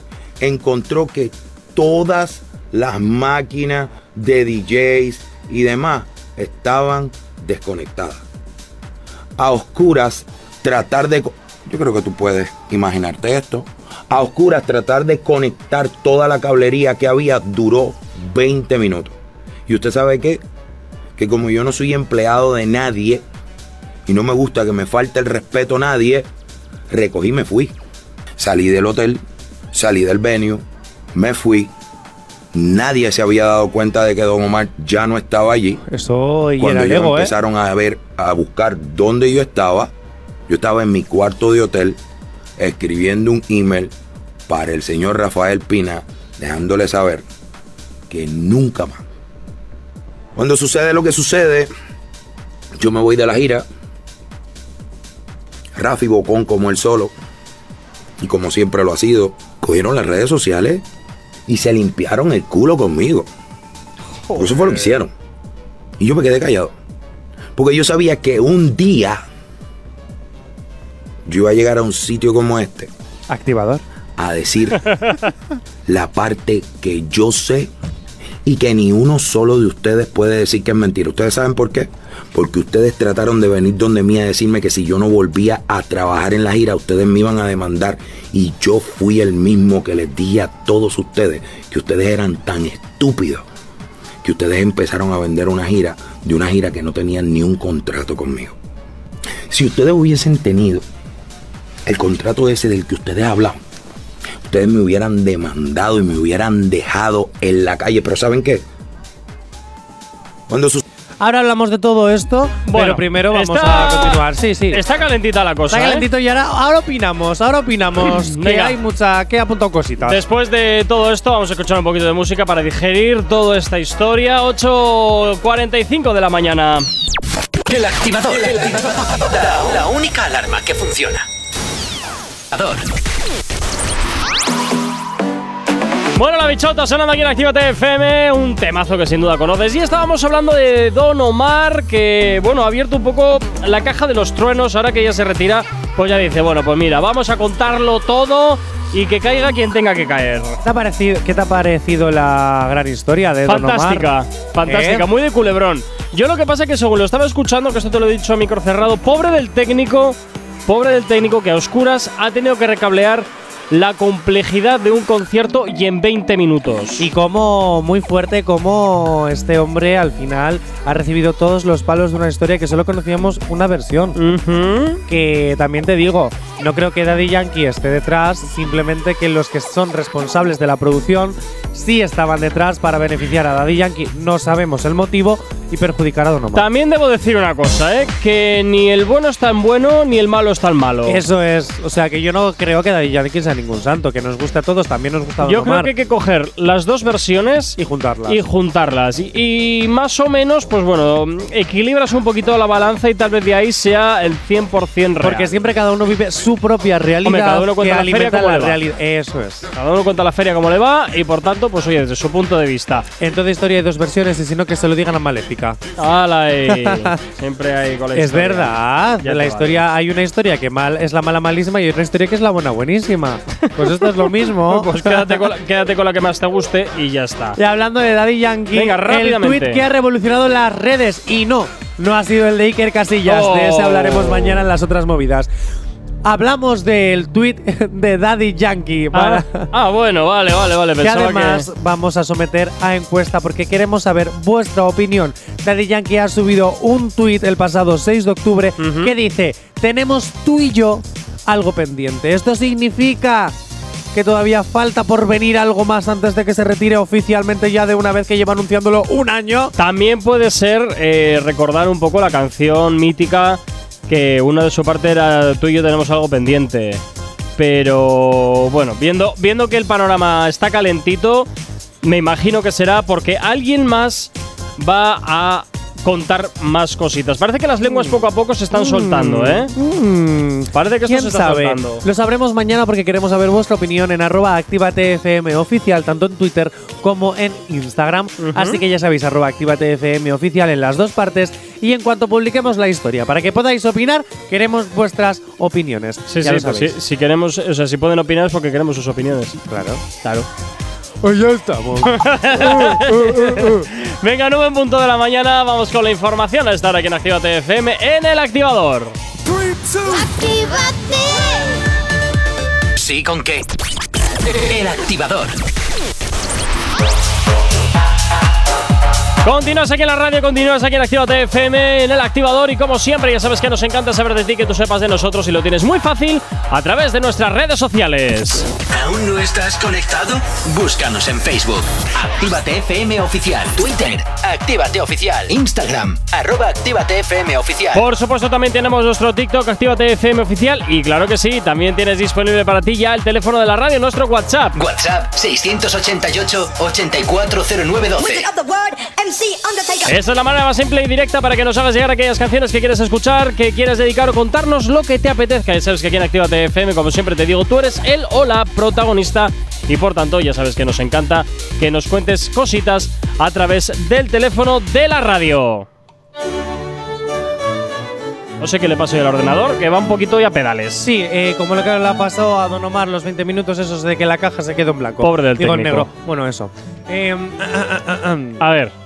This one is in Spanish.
encontró que todas las máquinas de DJs y demás estaban desconectadas. A oscuras tratar de... co- Yo creo que tú puedes imaginarte esto. A oscuras tratar de conectar toda la cablería que había duró 20 minutos. Y usted sabe qué? Que como yo no soy empleado de nadie y no me gusta que me falte el respeto a nadie, recogí y me fui. Salí del hotel, salí del venue, me fui. Nadie se había dado cuenta de que Don Omar ya no estaba allí. Eso y Cuando era ellos Lego, ¿eh? empezaron a ver, a buscar dónde yo estaba, yo estaba en mi cuarto de hotel escribiendo un email para el señor Rafael Pina, dejándole saber que nunca más. Cuando sucede lo que sucede, yo me voy de la gira. Rafi Bocón como él solo, y como siempre lo ha sido, cogieron las redes sociales y se limpiaron el culo conmigo. Eso fue lo que hicieron. Y yo me quedé callado. Porque yo sabía que un día yo iba a llegar a un sitio como este Activador. a decir la parte que yo sé y que ni uno solo de ustedes puede decir que es mentira. ¿Ustedes saben por qué? Porque ustedes trataron de venir donde mí a decirme que si yo no volvía a trabajar en la gira, ustedes me iban a demandar. Y yo fui el mismo que les dije a todos ustedes que ustedes eran tan estúpidos que ustedes empezaron a vender una gira de una gira que no tenían ni un contrato conmigo. Si ustedes hubiesen tenido el contrato ese del que ustedes hablan, ustedes me hubieran demandado y me hubieran dejado en la calle. Pero ¿saben qué? Cuando sus... Ahora hablamos de todo esto, pero primero vamos está- a continuar. Sí, sí. Está calentita la cosa. Está ¿eh? calentito y ahora, ahora opinamos, ahora opinamos. que Venga. hay mucha. que ha apuntado cositas. Después de todo esto, vamos a escuchar un poquito de música para digerir toda esta historia. 8.45 de la mañana. El activador. La, la única alarma que funciona. Activador. Bueno, la bichota sonando aquí en Actívate FM, un temazo que sin duda conoces. Y estábamos hablando de Don Omar, que, bueno, ha abierto un poco la caja de los truenos. Ahora que ya se retira, pues ya dice, bueno, pues mira, vamos a contarlo todo y que caiga quien tenga que caer. ¿Qué te ha parecido, qué te ha parecido la gran historia de Eh, Don Fantástica, Omar? fantástica, ¿Eh? muy de culebrón. Yo lo que pasa es que según lo estaba escuchando, que esto te lo he dicho a micro cerrado, pobre del técnico, pobre del técnico que a oscuras ha tenido que recablear la complejidad de un concierto y en 20 minutos. Y como muy fuerte, como este hombre al final ha recibido todos los palos de una historia que solo conocíamos una versión. Que también te digo, no creo que Daddy Yankee esté detrás, simplemente que los que son responsables de la producción sí estaban detrás para beneficiar a Daddy Yankee, no sabemos el motivo, y perjudicar a Don Omar. También debo decir una cosa, ¿eh? que ni el bueno es tan bueno ni el malo es tan malo. Eso es, o sea que yo no creo que Daddy Yankee sea ningún santo, que nos gusta a todos, también nos gusta a Don Yo creo Omar. que hay que coger las dos versiones y juntarlas. y juntarlas. Y, y más o menos, pues bueno, equilibras un poquito la balanza y tal vez de ahí sea el 100% real. Porque siempre cada uno vive su propia realidad. Hombre, cada uno cuenta que la feria alimenta como le va. realidad. Eso es. Cada uno cuenta la feria como le va y por tanto, pues oye, desde su punto de vista. En toda historia hay dos versiones y si no que se lo digan a Maléfica. ¡Hala! eh! Siempre hay con la Es historia. verdad. Ya te la vale. historia hay una historia que mal es la mala malísima y otra historia que es la buena buenísima. Pues esto es lo mismo. Pues quédate con, la, quédate con la que más te guste y ya está. Y hablando de Daddy Yankee, Venga, el rápidamente. tweet que ha revolucionado las redes y no, no ha sido el de Iker Casillas. De ese Oh. hablaremos mañana en las otras movidas. Hablamos del tweet de Daddy Yankee. Ah, para- ah, bueno, vale, vale, vale. que Pensaba además vamos a someter a encuesta porque queremos saber vuestra opinión. Daddy Yankee ha subido un tuit el pasado 6 de octubre que dice, tenemos tú y yo algo pendiente. Esto significa que todavía falta por venir algo más antes de que se retire oficialmente ya de una vez que lleva anunciándolo un año. También puede ser eh, recordar un poco la canción mítica que una de su parte era tú y yo tenemos algo pendiente. Pero bueno, viendo, viendo que el panorama está calentito, me imagino que será porque alguien más va a contar más cositas. Parece que las lenguas poco a poco se están soltando, ¿eh? Mm. Parece que esto ¿Quién se está sabe? soltando. Lo sabremos mañana porque queremos saber vuestra opinión en arroba activatefm oficial, tanto en Twitter como en Instagram. Así que ya sabéis, arroba activatefm oficial en las dos partes. Y en cuanto publiquemos la historia, para que podáis opinar, queremos vuestras opiniones. Sí, Ya sí, lo pues sí, sabéis. si queremos, o sea, si pueden opinar es porque queremos sus opiniones. Claro, claro. Pues ya estamos. Venga, nueve en punto de la mañana, vamos con la información a estar aquí en Actívate FM en el activador. ¿Sí con qué? El activador. Continúas aquí en la radio, continúas aquí en Actívate FM en el activador y como siempre ya sabes que nos encanta saber de ti, que tú sepas de nosotros y lo tienes muy fácil a través de nuestras redes sociales. ¿Aún no estás conectado? Búscanos en Facebook. Actívate FM Oficial. Twitter. Actívate Oficial. Instagram. Arroba Actívate FM Oficial. Por supuesto también tenemos nuestro TikTok Actívate FM oficial y claro que sí, también tienes disponible para ti ya el teléfono de la radio, nuestro WhatsApp. WhatsApp 688 Music 840912. of the word, Esa es la manera más simple y directa para que nos hagas llegar aquellas canciones que quieres escuchar, que quieres dedicar o contarnos lo que te apetezca. Ya sabes que aquí en Actívate FM, como siempre te digo, tú eres el o la protagonista y por tanto ya sabes que nos encanta que nos cuentes cositas a través del teléfono de la radio. No sé qué le pasó hoy al ordenador, que va un poquito hoy a pedales. Sí, eh, como lo que le ha pasado a Don Omar los 20 minutos esos de que la caja se quedó en blanco. Pobre del Digo, en técnico. negro. Bueno, eso. Eh, A ver,